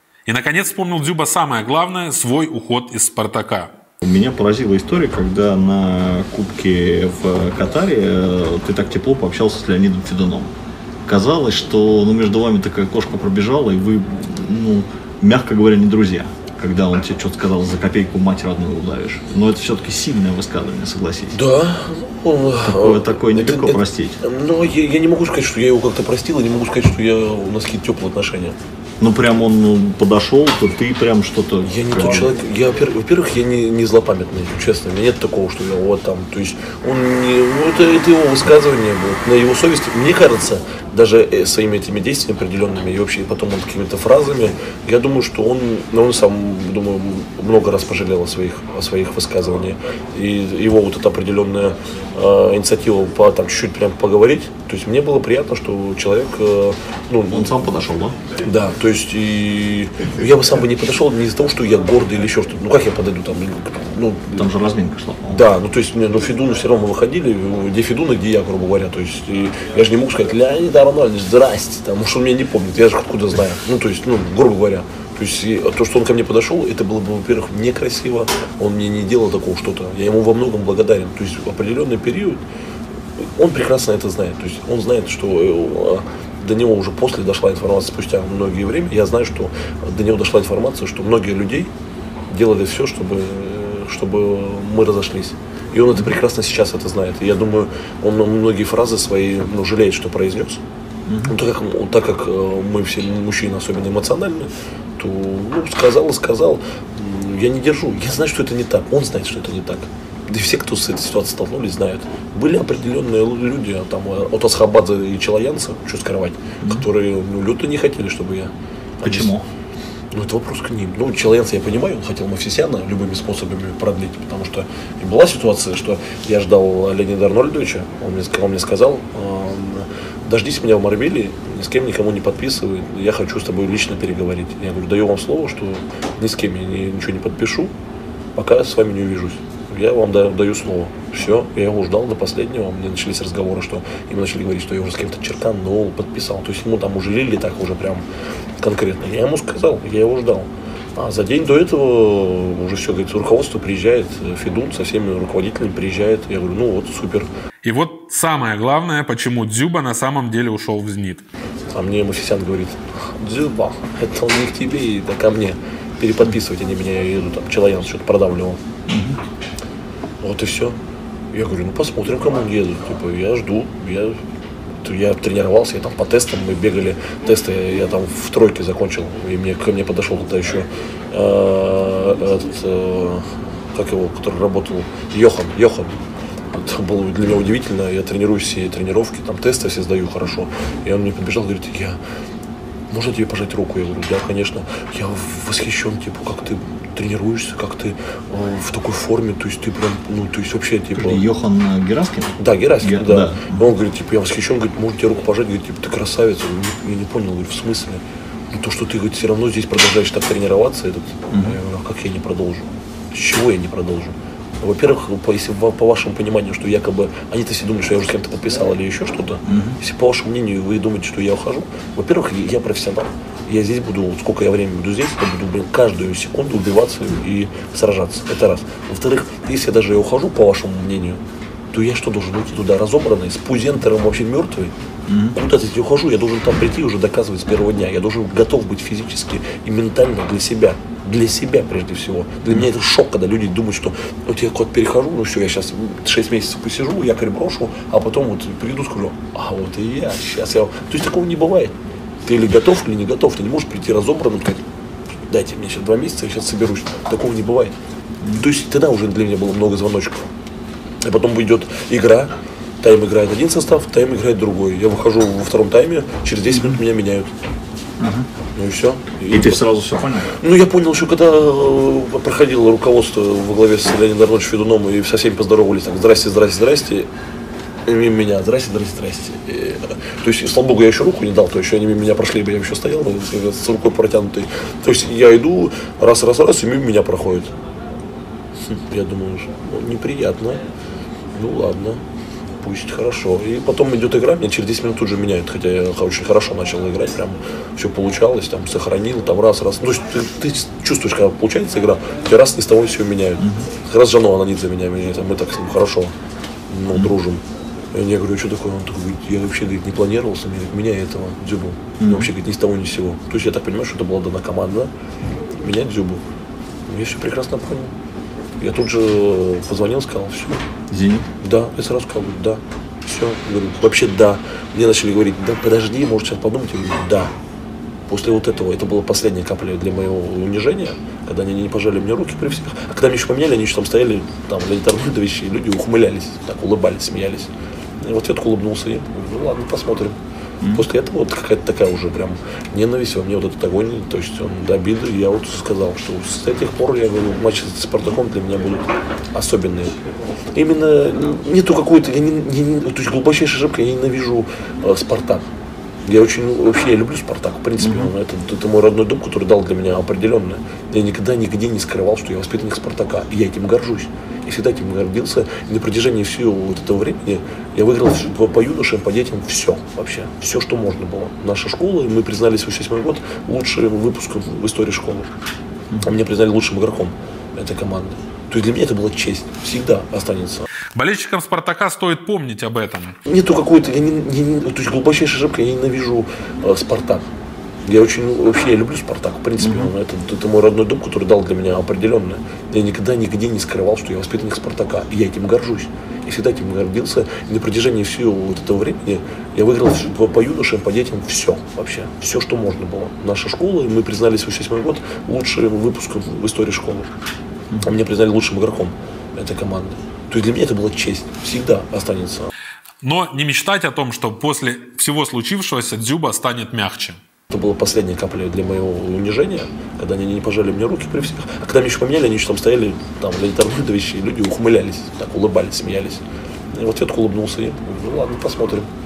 И, наконец, вспомнил Дзюба самое главное – свой уход из «Спартака». Меня поразила история, когда на Кубке в Катаре э, ты так тепло пообщался с Леонидом Федуном. Казалось, что ну, между вами такая кошка пробежала, и вы, ну, мягко говоря, не друзья. Когда он тебе что-то сказал, за копейку мать родную удавишь. Но это все-таки сильное высказывание, согласись. Да. ну, Такое- э, такое это- нелегко это- простить. Но я, я не могу сказать, что я его как-то простил, и не могу сказать, что я, у нас какие-то теплые отношения. Ну, прям он ну, подошел, то ты прям что-то... Я не прям- тот человек, я, во-первых, во-первых, я не, не злопамятный, честно, у меня нет такого, что я вот там, то есть, он не, ну, это, это его высказывание было, на его совести, мне кажется, даже э, своими этими действиями определенными, и вообще потом он какими-то фразами, я думаю, что он, ну, он сам, думаю, много раз пожалел о своих, о своих высказываниях, и его вот эта определенная э, инициатива по, там, чуть-чуть прям поговорить, то есть, мне было приятно, что человек, э, ну, Он сам подошел, да? да, то есть, и я бы сам бы не подошел не из-за того, что я гордый или еще что-то. Ну как я подойду там? Ну, Там же разминка шла, по-моему. да, ну то есть, не, ну Федуну все равно мы выходили, где Федуна, где я, грубо говоря. То есть, и я же не мог сказать, Леонид Арнольдович, здрасте, там, что он меня не помнит, я же откуда знаю. Ну, то есть, ну, грубо говоря. То есть, и то, что он ко мне подошел, это было бы, во-первых, некрасиво, он мне не делал такого что-то. Я ему во многом благодарен. То есть, в определенный период он прекрасно это знает. То есть, он знает, что э, до него уже после дошла информация, спустя многие время, я знаю, что до него дошла информация, что многие людей делали все, чтобы, чтобы мы разошлись. И он это прекрасно сейчас это знает. И я думаю, он многие фразы свои ну, жалеет, что произнес. Ну, так, как, ну, так как э, мы все мужчины особенно эмоциональны, то ну, сказал и сказал. Я не держу. Я знаю, что это не так. Он знает, что это не так. Да и все, кто с этой ситуацией столкнулись, знают. Были определенные люди, а там, э, от Асхабадзе и Челоянца, что скрывать, которые ну, люто не хотели, чтобы я... Почему? Ну, это вопрос к ним. Ну, Челоянца я понимаю, он хотел Мафисяна любыми способами продлить, потому что и была ситуация, что я ждал Леонида Арнольдовича, он мне, он мне сказал, дождись меня в Марбелии, ни с кем никому не подписывай, я хочу с тобой лично переговорить. Я говорю, даю вам слово, что ни с кем я ни- ничего не подпишу, пока с вами не увижусь. Я вам да- даю слово. Все, я его ждал до последнего. Мне начались разговоры, что им начали говорить, что я уже с кем-то черканул, подписал. То есть ему там уже лили так уже прям конкретно. Я ему сказал, я его ждал. А за день до этого уже все, говорит, руководство приезжает, Федун со всеми руководителями приезжает. Я говорю, ну вот, супер. И вот самое главное, почему Дзюба на самом деле ушел в «Зенит». А мне Мафисян говорит, Дзюба, это он не к тебе, это ко мне. Переподписывать они меня, я иду, там, Челоян что-то продавливал. Вот и все. Я говорю, ну посмотрим, кому он едет. Типа, я жду, я, я тренировался, я там по тестам, мы бегали тесты, я там в тройке закончил. И мне, ко мне подошел тогда еще э, этот, э, как его, который работал, Йохан, Йохан. Это было для меня удивительно. Я тренируюсь все тренировки, там тесты все сдаю хорошо. И он мне подбежал, говорит, я можно тебе пожать руку? Я говорю, да, конечно. Я восхищен, типа, как ты тренируешься, как ты э, в такой форме, то есть ты прям, ну, то есть вообще, типа... Йохан Гераскин? Да, Гераськин, Ге- да. да. Он говорит, типа, я восхищен, говорит, может тебе руку пожать, говорит, типа, ты красавец. Я, «Не- я не понял, говорю, в смысле? Ну, то, что ты, говорит, все равно здесь продолжаешь так тренироваться, этот... Я говорю, а как я не продолжу? С чего я не продолжу? Во-первых, по, если по, по вашему пониманию, что якобы они-то все думают, что я уже с кем-то подписал или еще что-то, если по вашему мнению вы думаете, что я ухожу, во-первых, я я профессионал. Я здесь буду, вот сколько я времени буду здесь, я буду блин, каждую секунду убиваться и сражаться. Это раз. Во-вторых, если я даже и ухожу, по вашему мнению, то я что, должен уйти туда разобранный, с пузентером вообще мертвый? Куда-то я ухожу, я должен там прийти и уже доказывать с первого дня. Я должен готов быть физически и ментально для себя. Для себя прежде всего. Для меня это шок, когда люди думают, что вот я куда-то перехожу, ну все, я сейчас 6 месяцев посижу, якорь брошу, а потом вот приду, скажу, а вот и я, сейчас я... То есть такого не бывает. Ты или готов, или не готов. Ты не можешь прийти разобранным, сказать, дайте мне сейчас два месяца, я сейчас соберусь. Такого не бывает. То есть тогда уже для меня было много звоночков. И потом идет игра, тайм играет один состав, тайм играет другой. Я выхожу во втором тайме, через 10 минут меня меняют. Ну и все. И ты сразу все понял? Ну, я понял, что когда э, проходило руководство во главе с Леонидом Арнольдовичем Федуном и со всеми поздоровались, так, здрасте, здрасте, здрасте, и мимо меня, здрасте, здрасте, здрасте. И, э, то есть, слава богу, я еще руку не дал, то еще они мимо меня прошли, бы я еще стоял э, с рукой протянутой. То есть, я иду, раз, раз, раз, и мимо меня проходит. Хм, Я думаю, ну, неприятно. Ну, ладно. Пусть хорошо. И потом идет игра, меня через 10 минут тут же меняют, хотя я очень хорошо начал играть, прям все получалось, там сохранил, там раз, раз. Ну, то есть ты, ты чувствуешь, когда получается игра, тебе раз ни с того все меняют. Как раз Жану Ананидзе меня меняет, а мы так с ним хорошо, ну, дружим. Я говорю, «А что такое? Он такой, говорит, я вообще говорит, не планировал, мне говорит, меня этого дзюбу. Ну, вообще, говорит, ни с того, ни с сего. То есть я так понимаю, что это была дана команда, менять дзюбу. Я все прекрасно понял. Я тут же позвонил, сказал, все, Зенит? да, я сразу сказал, да. Все, говорю, вообще да. Мне начали говорить, да подожди, может сейчас подумать. Я говорю, да. После вот этого, это была последняя капля для моего унижения, когда они не пожали мне руки при всех. А когда меня еще поменяли, они еще там стояли, там, Леонид Арнольдович, и люди ухмылялись, так, улыбались, смеялись. Я так улыбнулся, и говорю, ну ладно, посмотрим. После этого вот какая-то такая уже прям ненависть во мне, вот этот огонь, то есть он до обиды. Я вот сказал, что с этих пор, я говорю, матчи с Спартаком для меня будут особенные. Именно нету какой-то, я не, не- то есть глубочайшая ошибка, я ненавижу э, Спартак. Я очень, вообще, я люблю Спартак, в принципе. Mm-hmm. Это, это мой родной дом, который дал для меня определенное. Я никогда нигде не скрывал, что я воспитанник Спартака. И я этим горжусь. И всегда этим гордился. И на протяжении всего вот этого времени я выиграл по, юношам, по детям все вообще. Все, что можно было. Наша школа, мы признались в 2008 год лучшим выпуском в истории школы. А меня признали лучшим игроком этой команды. То есть для меня это была честь. Всегда останется. Болельщикам «Спартака» стоит помнить об этом. Нету какой-то, я не, я не, то есть глубочайшая ошибка, я ненавижу э, «Спартак». Я очень, вообще, я люблю «Спартак», в принципе. Mm-hmm. Это, это мой родной дом, который дал для меня определенное. Я никогда нигде не скрывал, что я воспитанник «Спартака». И я этим горжусь. И всегда этим гордился. И на протяжении всего вот этого времени я выиграл по, юношам, по детям все вообще. Все, что можно было. Наша школа, и мы признались в 2008 год лучшим выпуском в истории школы. А меня признали лучшим игроком этой команды. То есть для меня это была честь. Всегда останется. Но не мечтать о том, что после всего случившегося Дзюба станет мягче. Это было последней каплей для моего унижения, когда они не пожали мне руки при всех. А когда меня еще поменяли, они еще там стояли, там, Леонид Арнольдович, и люди ухмылялись, так улыбались, смеялись. И вот я так улыбнулся, и ну ладно, посмотрим.